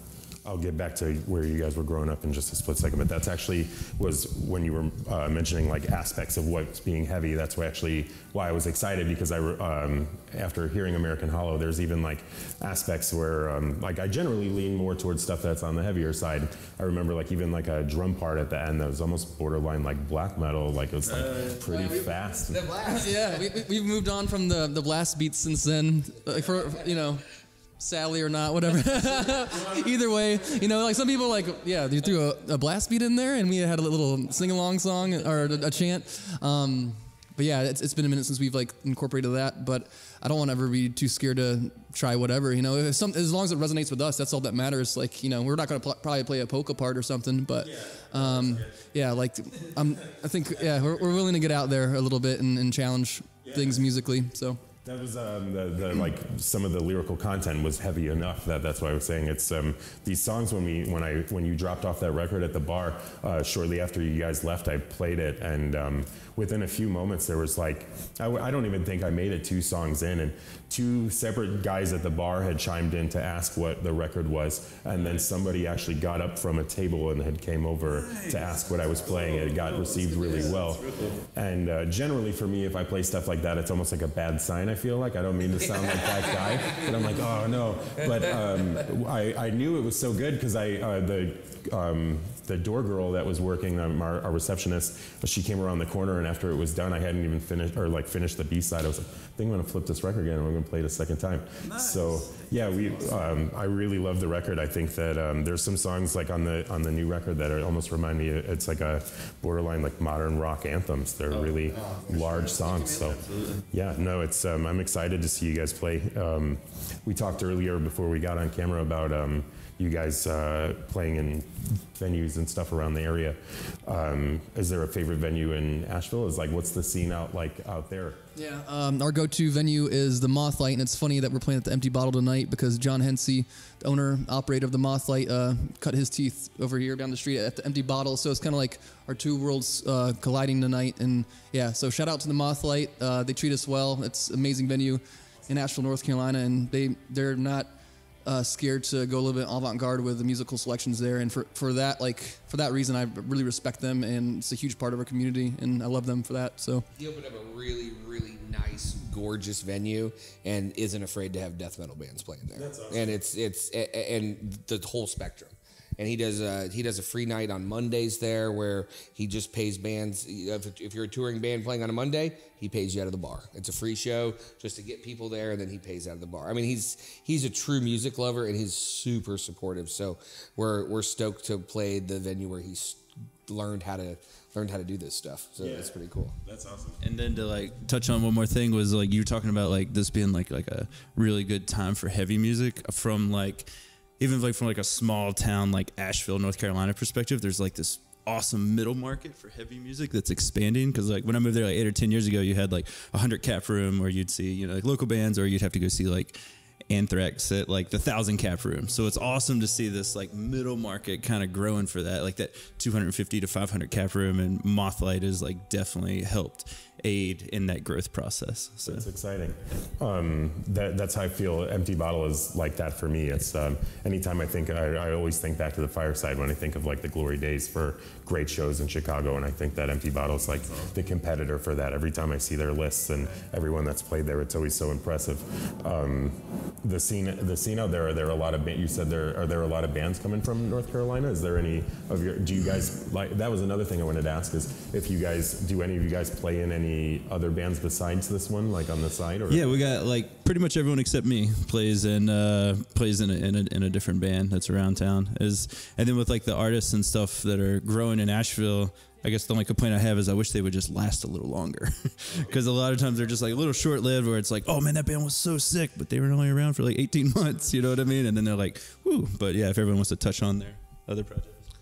I'll get back to where you guys were growing up in just a split second, but that's actually was when you were uh, mentioning like aspects of what's being heavy. That's why actually why I was excited because I um, after hearing American Hollow, there's even like aspects where um, like I generally lean more towards stuff that's on the heavier side. I remember like even like a drum part at the end that was almost borderline like black metal, like it was like pretty fast. The blast, yeah, we, we- we've moved on from the, the blast beats since then. Like for you know, sadly or not, whatever. Either way, you know, like some people like yeah, you threw a, a blast beat in there, and we had a little sing along song or a, a chant. Um, but yeah, it's, it's been a minute since we've like incorporated that. But I don't want to ever be too scared to try whatever. You know, if some, as long as it resonates with us, that's all that matters. Like you know, we're not going to pl- probably play a polka part or something, but um, yeah, like I'm, I think yeah, we're, we're willing to get out there a little bit and, and challenge things musically. So. That was um, the, the like some of the lyrical content was heavy enough that that's why I was saying it's um, these songs when we when I when you dropped off that record at the bar uh, shortly after you guys left I played it and um, within a few moments there was like I, don't even think I made it two songs in and two separate guys at the bar had chimed in to ask what the record was and then somebody actually got up from a table and had came over to ask what I was playing it got received really well. and uh, generally for me if I play stuff like that it's almost like a bad sign I feel like. I don't mean to sound like that guy but I'm like oh no. But um, I, I knew it was so good because I uh, the um, the door girl that was working um, our, our receptionist she came around the corner and after it was done I hadn't even finished or like finished the B side I was like I think I'm gonna flip this record again and we're gonna play it a second time. So yeah we um, I really love the record. I think that um, there's some songs like on the on the new record that are almost remind me it's like a borderline like modern rock anthems. They're really large songs so yeah no it's um, I'm excited to see you guys play. Um, we talked earlier before we got on camera about um, you guys uh, playing in venues and stuff around the area. Um, is there a favorite venue in Asheville? Is like, what's the scene out like out there? Yeah, um, our go-to venue is the Mothlight, and it's funny that we're playing at the Empty Bottle tonight because John Hensey, the owner operator of the Mothlight, uh, cut his teeth over here down the street at the Empty Bottle. So it's kind of like our two worlds uh, colliding tonight. And yeah, so shout out to the Mothlight. Uh, they treat us well. It's amazing venue in Asheville, North Carolina, and they they're not uh, scared to go a little bit avant-garde with the musical selections there, and for, for that like for that reason, I really respect them, and it's a huge part of our community, and I love them for that. So He opened up a really, really nice, gorgeous venue, and isn't afraid to have death metal bands playing there. And it's it's a- a- and the whole spectrum. And he does a he does a free night on Mondays there, where he just pays bands. If, if you're a touring band playing on a Monday, he pays you out of the bar. It's a free show just to get people there, and then he pays out of the bar. I mean, he's he's a true music lover, and he's super supportive. So we're we're stoked to play the venue where he's learned how to learned how to do this stuff. So that's pretty cool. That's awesome. And then to like touch on one more thing was like you were talking about like this being like like a really good time for heavy music from like even like from like a small town like Asheville, North Carolina perspective. There's like this awesome middle market for heavy music that's expanding because like when I moved there like eight or ten years ago, you had like a hundred cap room where you'd see you know like local bands or you'd have to go see like Anthrax at like the thousand cap room. So it's awesome to see this like middle market kind of growing for that, like that 250 to 500 cap room, and Mothlight has like definitely helped aid in that growth process. So It's exciting. Um, that, that's how I feel. Empty Bottle is like that for me. It's um, anytime I think, I, I always think back to the fireside when I think of like the glory days for great shows in Chicago, and I think that Empty Bottle is like the competitor for that. Every time I see their lists and everyone that's played there, it's always so impressive. Um, the scene, the scene out there. Are there a lot of? You said there are there a lot of bands coming from North Carolina? Is there any of your? Do you guys like? That was another thing I wanted to ask is if you guys do any of you guys play in any other bands besides this one, like on the side? Or yeah, we got like pretty much everyone except me plays in uh, plays in a, in a in a different band that's around town. Is and then with like the artists and stuff that are growing in Asheville. I guess the only complaint I have is I wish they would just last a little longer, because a lot of times they're just like a little short lived, where it's like, oh man, that band was so sick, but they were only around for like 18 months, you know what I mean? And then they're like, woo. But yeah, if everyone wants to touch on their other projects.